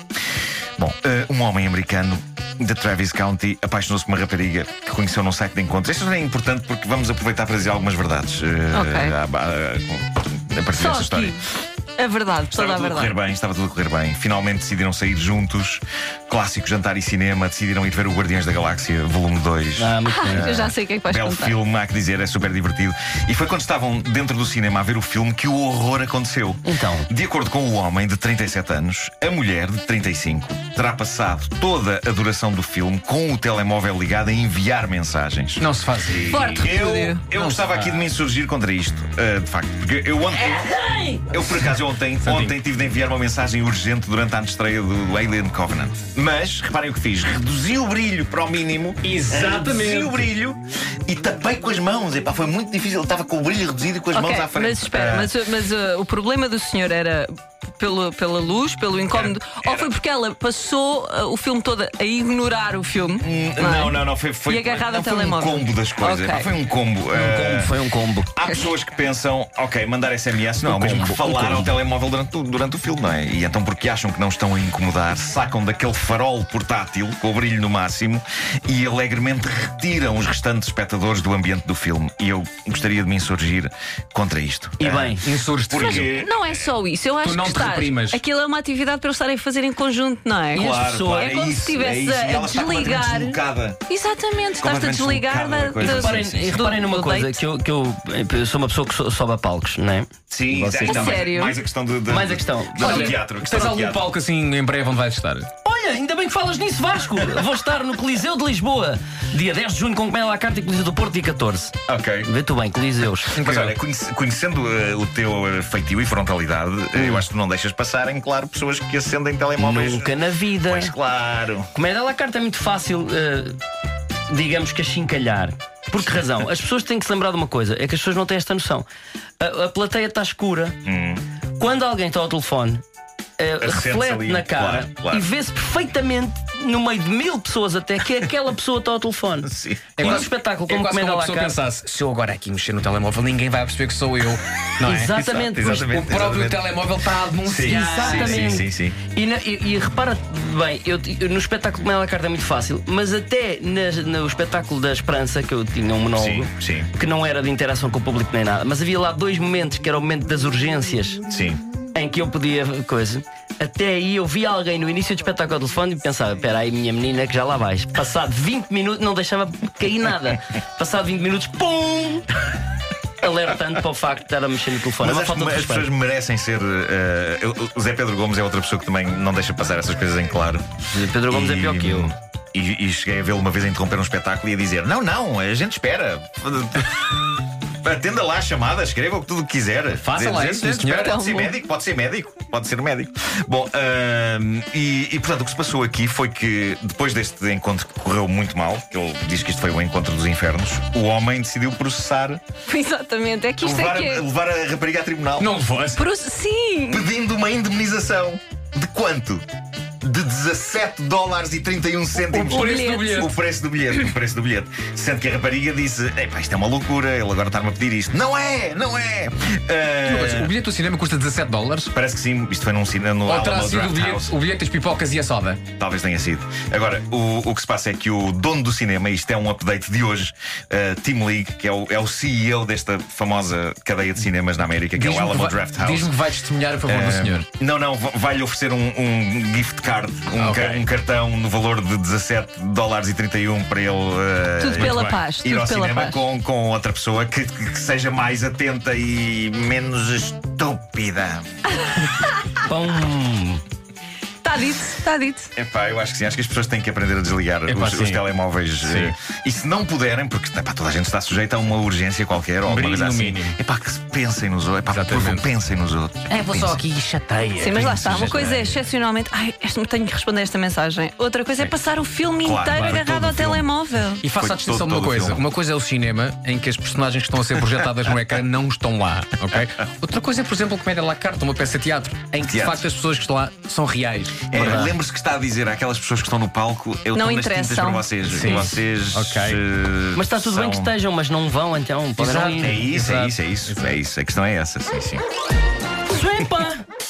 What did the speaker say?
Bom, eh, um homem americano de Travis County apaixonou-se por uma rapariga que conheceu num site de encontros. Isto não é importante porque vamos aproveitar para dizer algumas verdades. eh, Ok. a- a- a- a partir Só desta aqui. história. A verdade, toda Estava a tudo a verdade. correr bem, estava tudo a correr bem. Finalmente decidiram sair juntos. Clássico jantar e cinema, decidiram ir ver o Guardiões da Galáxia, volume 2. Ah, muito bem. Ah, eu já sei o que é que vais Belo contar. filme, há que dizer, é super divertido. E foi quando estavam dentro do cinema a ver o filme que o horror aconteceu. Então. De acordo com o homem de 37 anos, a mulher de 35 terá passado toda a duração do filme com o telemóvel ligado a enviar mensagens. Não se faz isso. Forte Eu, repúdio. eu gostava aqui de me insurgir contra isto, ah, de facto. Porque eu ontem. É, Eu, por acaso, ontem, ontem tive de enviar uma mensagem urgente durante a antestreia do Alien Covenant. Mas, reparem o que fiz: reduzi o brilho para o mínimo. Exatamente. Reduzi o brilho e tapei com as mãos. Epá, foi muito difícil. Eu estava com o brilho reduzido e com as Ok, mãos à frente. mas espera, Ah, mas, mas, uh, o problema do senhor era p- pelo, pela luz, pelo incómodo, ou foi porque ela passou uh, o filme todo a ignorar o filme? é? Hum, Não, não, não. Foi, foi, E agarrado não, ao foi um telemóvel. combo das coisas. Ok. Epá, foi um combo. ah, Combo, Foi um combo. um Há pessoas que pensam, ok, mandar SMS não é o mesmo que falar ao telemóvel durante, o- durante o filme, não é? E então, porque acham que não estão a incomodar, sacam daquele farol portátil, com o brilho no máximo, e alegremente retiram os restantes espectadores do ambiente do filme. E eu gostaria de me insurgir contra isto. Eh, E bem, Insurge-te. Porque- filho. Mas não é só isso, eu acho não que te estás. reprimas. Aquilo é uma atividade para eles estarem a fazer em conjunto, não é? Claro. pessoas- é como se estivesse isso. E a ela está completamente desligar. deslocada. Exatamente, estás-te a Completamente desligar deslocada da da, um coisa. assim. Reparem- da- do- E reparem numa do coisa, date. que eu, que eu, eu sou uma pessoa que so- sobe a palcos, não é? Sim, E isso aí vocês está também. mais- Sério? Mais a questão de, de- Mais a questão. de- do Olha, teatro. a questão Tens do algum teatro. palco assim em breve onde vais estar? Olha, ainda bem que falas nisso, Vasco! Vou estar no Coliseu de Lisboa, dia 10 de junho, com Comela à Carta e Coliseu do Porto, dia 14. Ok. Vê tu bem, Coliseus. Mas é olha, conhece- conhecendo eh, o teu eh, feitio e frontalidade, eh, eu acho que tu não deixas passarem, claro, pessoas que acendem telemóveis. Nunca na vida. Pois claro. Comédia à la carta é muito fácil, eh, digamos que achincalhar. Por que razão? As pessoas têm que se lembrar de uma coisa: é que as pessoas não têm esta noção. A, a plateia está escura. Quando alguém está ao telefone, eh, Hum. Assente-se reflete ali, na cara claro, claro. e vê-se perfeitamente, no meio de mil pessoas até, que aquela pessoa está ao telefone. Sim. E um espetáculo é como Comédia à la pessoa carta. pensasse, se eu agora aqui mexer no telemóvel, ninguém vai perceber que sou eu. Não é? Exatamente, Exato, pois exatamente. O próprio telemóvel está a denunciar. Sim, sim, Exatamente. sim, sim. E, na- e- e repara bem, eu, eu- no espetáculo de Mela Carta é muito fácil, mas até nas- no espetáculo da Esperança, que eu tinha um monólogo, Sim, sim. que não era de interação com o público nem nada, mas havia lá dois momentos, que era o momento das urgências, Sim. em que eu podia coisa. Até aí eu vi alguém no início do espetáculo ao telefone e pensava: espera aí, minha menina, que já lá vais. Passado 20 minutos, não deixava cair nada. Passado 20 minutos, pum! Alertando para o facto de estar a mexer no telefone. Mas é uma acho falta que de as respeito. pessoas merecem ser. eh, eu- o Zé Pedro Gomes é outra pessoa que também não deixa passar essas coisas em claro. Pedro Gomes é E- pior que eu. E, e cheguei a vê-lo uma vez a interromper um espetáculo e a dizer: Não, não, a gente espera. Atenda lá a chamada, escreva o que tudo quiser. Faça lá Dizer, isso, "Gente, sim, senhor." espera, Pode ser Então, médico, pode ser médico, pode ser médico. Bom, ahm, e, e, portanto o que se passou aqui foi que depois deste encontro que correu muito mal, que ele diz que isto foi o encontro dos infernos, o homem decidiu processar, Exatamente, é que isto levar, um- é que a, é. levar a rapariga a tribunal Não fosse. Pro- Sim! pedindo uma indemnização de quanto? De 17 dólares e 31 cêntimos. O preço do bilhete. bilhete. O preço do bilhete, o preço do bilhete. Sendo que a rapariga disse: Epá, isto é uma loucura, ele agora está-me a pedir isto. Não é, não é. Ah, O bilhete do cinema custa 17 dólares. parece que sim, isto foi num cinema no Ou Alamo terá sido o Draft bilhete, House. o bilhete das pipocas e a soda? Talvez tenha sido. Agora, o, o que se passa é que o dono do cinema, isto é um update de hoje, ah, Tim League, que é o, é o CEO desta famosa cadeia de cinemas na América, que é o Diz-me que Alamo vai- Draft House. É, Diz-me que vai testemunhar a favor do senhor. Ehm, Não, não, va- vai-lhe oferecer um, um gift card, um, Ah, ok. ca- um cartão no valor de 17 dólares e 31 para ele eh, Tudo muito pela bem, paz, ir tudo ao pela cinema paz. Com, com outra pessoa que, que- que seja mais atenta e menos estúpida. Pum! Está dito, está dito. Epá, eu acho que sim, acho que as pessoas têm que aprender a desligar Epá, os, sim. os telemóveis. eh, E se não puderem, porque epá, toda a gente está sujeita a uma urgência qualquer ou Um alguma Brilho coisa no assim. mínimo. Epá, que se pensem nos outros. Epá, por Exatamente. favor, pensem nos outros. É, vou só aqui e chateia. Sim, mas lá Tem está. Uma sugestões. coisa é excepcionalmente. Ai, esta- tenho que responder esta mensagem. Outra coisa é passar o filme Claro, inteiro claro, todo agarrado o ao filme. telemóvel. E faço Foi a todo- distinção de uma todo o coisa. filme. Uma coisa é o cinema, em que as personagens que estão a ser projetadas no ecrã não estão lá, ok? Outra coisa é, por exemplo, a comédia la carta, uma peça de teatro, em que de Teatro. facto as pessoas que estão lá são reais. É, Lembre-se que está a dizer àquelas pessoas que estão no palco, eu Não estou nas tintas interessam. para vocês. Sim. Vocês. Ok. eh, Mas está tudo bem que são- estejam, mas não vão então. Poderão Exato. É ir. isso, Exato. é isso, é isso, é isso. A questão é essa, sim, sim. Repa!